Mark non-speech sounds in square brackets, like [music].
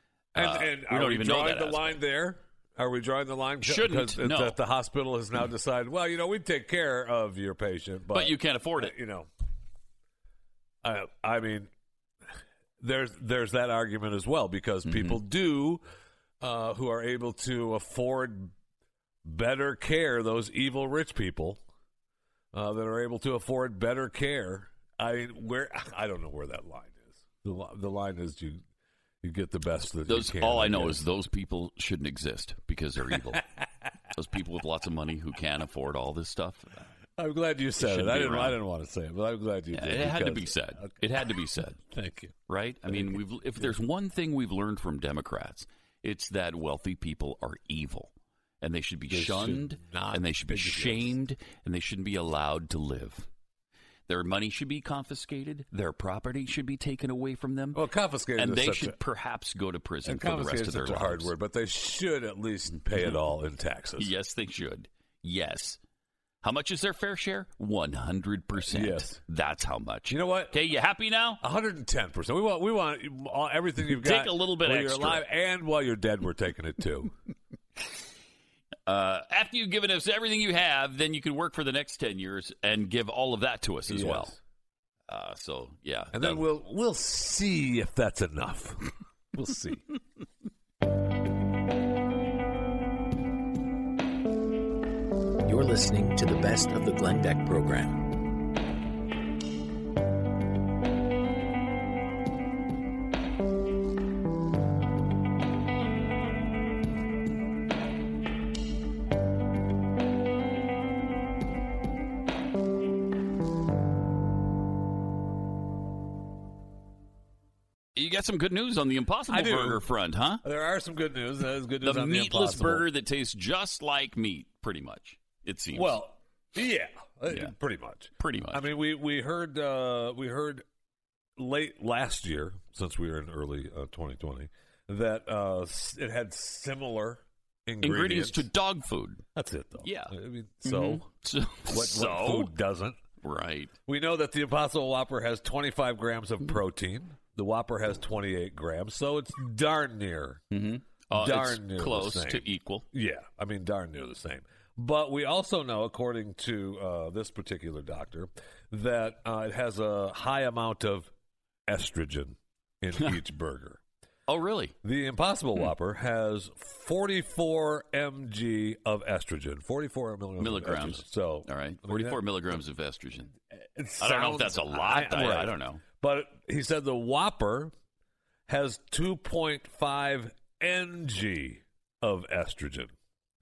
And, uh, and we are don't we even know drawing that the aspect. line there? Are we drawing the line? Shouldn't, because it's no. that the hospital has now decided. Well, you know, we take care of your patient, but, but you can't afford it. Uh, You know, I, I mean, there's there's that argument as well because Mm-hmm. people do uh, who are able to afford better care. Those evil rich people uh, that are able to afford better care. I mean, where I don't know where that line is. The, li- the line is you you get the best that Those, you can. all I know guess. is those people shouldn't exist because they're evil. [laughs] those people with lots of money who can't afford all this stuff. I'm glad you said it. shouldn't I be didn't. I around. didn't want to say it, but I'm glad you Yeah, did. it had to because- be said. Okay, It had to be said, thank you. right? I mean, we've if there's one thing we've learned from Democrats, it's that wealthy people are evil and they should be They should shunned not and they should be exist. shamed and they shouldn't be allowed to live. Their money should be confiscated. Their property should be taken away from them. Well, confiscated and is they such should a- perhaps go to prison and for the confiscate rest of is their such a lives. Mm-hmm. hard word, but they should at least pay it all in taxes. Yes, they should. Yes. How much is their fair share? 100%. Yes. That's how much. You know what? Okay, you happy now? 110 percent. We want we want all- everything you've got. Take a little bit while extra. You're alive and while you're dead, we're taking [laughs] it too. Uh, after you've given us everything you have, then you can work for the next 10 years and give all of that to us as Yes. well. Uh, so, yeah. And then that- we'll we'll see if that's enough. [laughs] We'll see. You're listening to the best of the Glenn Beck program. you got some good news on the Impossible I do. Burger front, huh? there are some good news. That is good The news on meatless the burger that tastes just like meat, pretty much, it seems. Well, yeah, uh, Yeah. pretty much. pretty much. I mean, we we heard uh, we heard late last year, since we were in early uh, 2020, that uh, s- it had similar ingredients ingredients. to dog food. [laughs] that's it, though. Yeah. I mean, Mm-hmm. so So, what, so what food doesn't? right. We know that the Impossible Whopper has 25 grams of protein. The Whopper has 28 grams, so it's darn near. Uh, Darn near it's the close same. to equal. Yeah, I mean, darn near the same. But we also know, according to uh, this particular doctor, that uh, it has a high amount of estrogen [laughs] in each burger. Oh, really? The Impossible Hmm. Whopper has 44 mg of estrogen, 44 milligrams. of Milligrams. estrogen. So, All right. I mean, 44 that- milligrams of estrogen. it I don't know if sounds- that's a lot. I- I right. don't know. But he said the Whopper has 2.5 ng of estrogen.